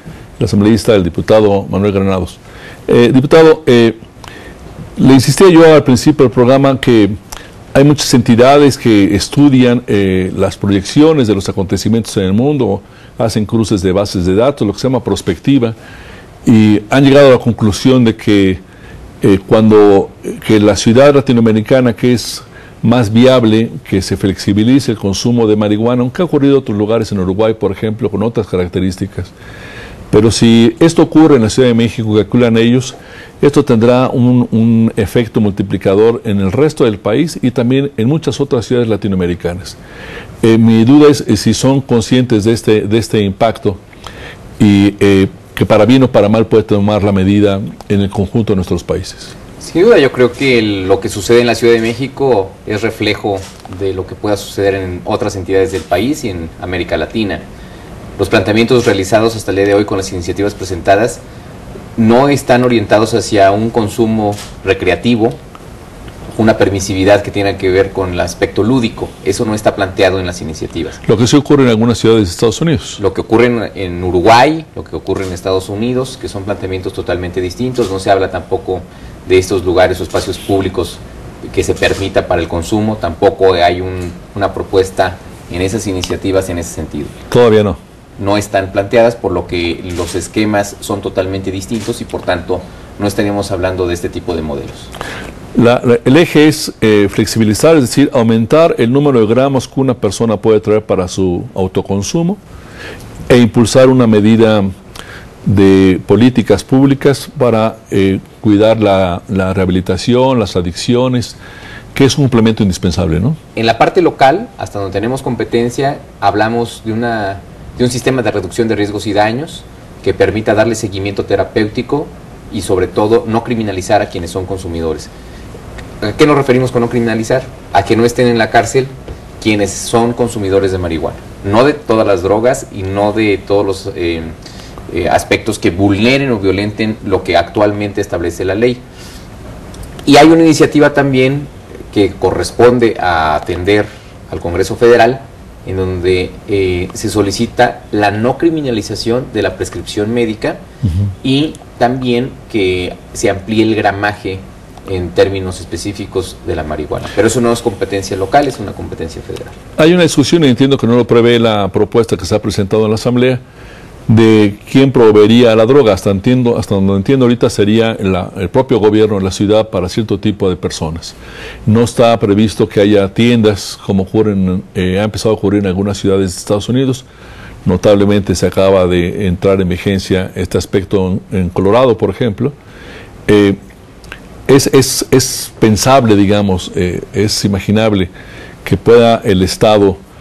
el asambleísta, el diputado Manuel Granados. Eh, diputado, le insistía yo al principio del programa que hay muchas entidades que estudian las proyecciones de los acontecimientos en el mundo, hacen cruces de bases de datos, lo que se llama prospectiva, y han llegado a la conclusión de que cuando que la ciudad latinoamericana, que es más viable que se flexibilice el consumo de marihuana, aunque ha ocurrido en otros lugares en Uruguay, por ejemplo, con otras características. Pero si esto ocurre en la Ciudad de México, calculan ellos, esto tendrá un, efecto multiplicador en el resto del país y también en muchas otras ciudades latinoamericanas. Eh, mi duda es eh, si son conscientes de este, de este impacto y eh, que para bien o para mal puede tomar la medida en el conjunto de nuestros países. Sin duda, yo creo que lo que sucede en la Ciudad de México es reflejo de lo que pueda suceder en otras entidades del país y en América Latina. Los planteamientos realizados hasta el día de hoy con las iniciativas presentadas no están orientados hacia un consumo recreativo, una permisividad que tiene que ver con el aspecto lúdico. Eso no está planteado en las iniciativas. Lo que sí ocurre en algunas ciudades de Estados Unidos. Lo que ocurre en, en Uruguay, lo que ocurre en Estados Unidos, que son planteamientos totalmente distintos. No se habla tampoco de estos lugares o espacios públicos que se permita para el consumo. Tampoco hay una propuesta en esas iniciativas en ese sentido. Todavía no. No están planteadas, por lo que los esquemas son totalmente distintos y por tanto no estaríamos hablando de este tipo de modelos. el eje es eh, flexibilizar, es decir, aumentar el número de gramos que una persona puede traer para su autoconsumo e impulsar una medida de políticas públicas para eh, cuidar la, rehabilitación, las adicciones, que es un complemento indispensable, ¿no? En la parte local, hasta donde tenemos competencia, hablamos de, una, de un sistema de reducción de riesgos y daños que permita darle seguimiento terapéutico y sobre todo no criminalizar a quienes son consumidores. ¿A qué nos referimos con no criminalizar? A que no estén en la cárcel quienes son consumidores de marihuana, no de todas las drogas y no de todos los... Eh, eh, aspectos que vulneren o violenten lo que actualmente establece la ley. Y hay una iniciativa también que corresponde a atender al Congreso Federal, en donde eh, se solicita la no criminalización de la prescripción médica y también que se amplíe el gramaje en términos específicos de la marihuana. Pero eso no es competencia local, es una competencia federal. Hay una discusión, y entiendo que no lo prevé la propuesta que se ha presentado en la Asamblea, de quién proveería la droga. Hasta, entiendo, hasta donde entiendo ahorita sería el propio gobierno de la ciudad para cierto tipo de personas. No está previsto que haya tiendas como ocurren, eh, ha empezado a ocurrir en algunas ciudades de Estados Unidos. Notablemente se acaba de entrar en vigencia este aspecto en, Colorado, por ejemplo. Eh, es, es, es, pensable, digamos, eh, es imaginable que pueda el Estado